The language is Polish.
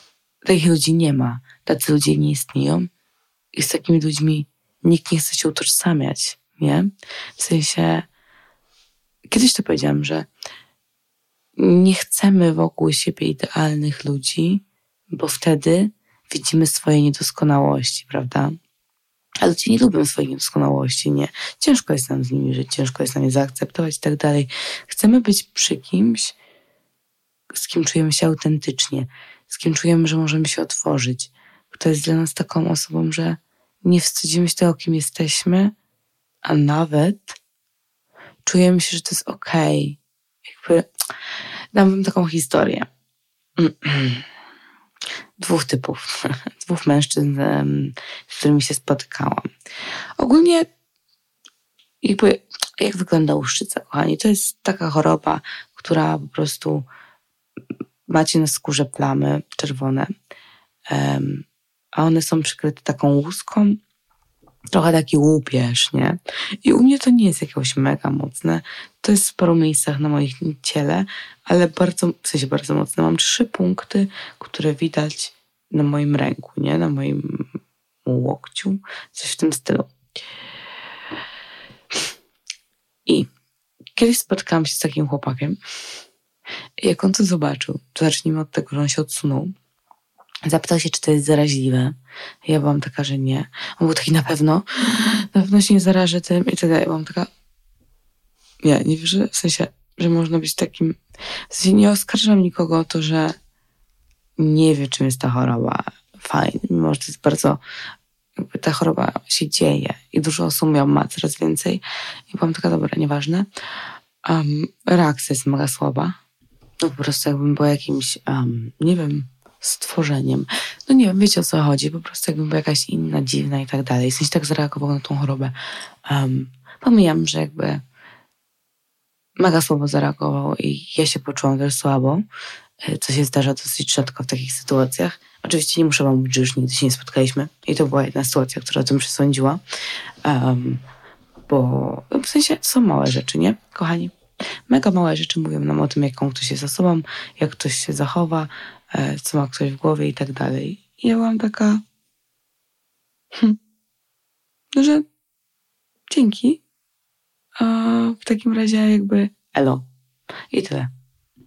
Takich ludzi nie ma. Tacy ludzie nie istnieją. I z takimi ludźmi nikt nie chce się utożsamiać, nie? W sensie, kiedyś to powiedziałam, że nie chcemy wokół siebie idealnych ludzi, bo wtedy widzimy swoje niedoskonałości, prawda? A ludzie nie lubią swoich niedoskonałości, nie. Ciężko jest nam z nimi żyć, ciężko jest nam je zaakceptować i tak dalej. Chcemy być przy kimś, z kim czujemy się autentycznie, z kim czujemy, że możemy się otworzyć, kto jest dla nas taką osobą, że nie wstydzimy się tego, kim jesteśmy, a nawet czujemy się, że to jest okej. Okay. Jakby dam wam taką historię. Dwóch typów, dwóch mężczyzn, z którymi się spotykałam. Ogólnie jakby, jak wygląda łuszczyca, kochani? To jest taka choroba, która po prostu macie na skórze plamy czerwone, a one są przykryte taką łuską, trochę taki łupież, nie? I u mnie to nie jest jakoś mega mocne. To jest w paru miejscach na moim ciele, ale bardzo, w sensie bardzo mocne. Mam trzy punkty, które widać na moim ręku, nie? Na moim łokciu, coś w tym stylu. I kiedyś spotkałam się z takim chłopakiem. Jak on to zobaczył, to zacznijmy od tego, że on się odsunął Zapytał się, czy to jest zaraźliwe. Ja byłam taka, że nie. On był taki na pewno, na pewno się nie zarażę tym i tak dalej. Byłam taka, nie, nie wierzę, w sensie, że można być takim, w sensie nie oskarżam nikogo o to, że nie wie, czym jest ta choroba. Fajnie, mimo że to jest bardzo, ta choroba się dzieje i dużo osób ją ma coraz więcej. I byłam taka, dobra, nieważne. Um, reakcja jest mega słaba. No po prostu jakbym była jakimś, um, nie wiem, stworzeniem. No nie wiem, wiecie o co chodzi, po prostu jakby była jakaś inna, dziwna i tak dalej. W sensie tak zareagował na tą chorobę. Um, pomijam, że jakby mega słabo zareagował i ja się poczułam też słabo, e, co się zdarza dosyć rzadko w takich sytuacjach. Oczywiście nie muszę wam mówić, że już nigdy się nie spotkaliśmy i to była jedna sytuacja, która o tym przesądziła, um, bo w sensie są małe rzeczy, nie, kochani? Mega małe rzeczy mówią nam o tym, jaką ktoś jest osobą, jak ktoś się zachowa, E, co ma ktoś w głowie i tak dalej. I ja byłam taka, hm, no, że dzięki. W takim razie jakby elo. I tyle.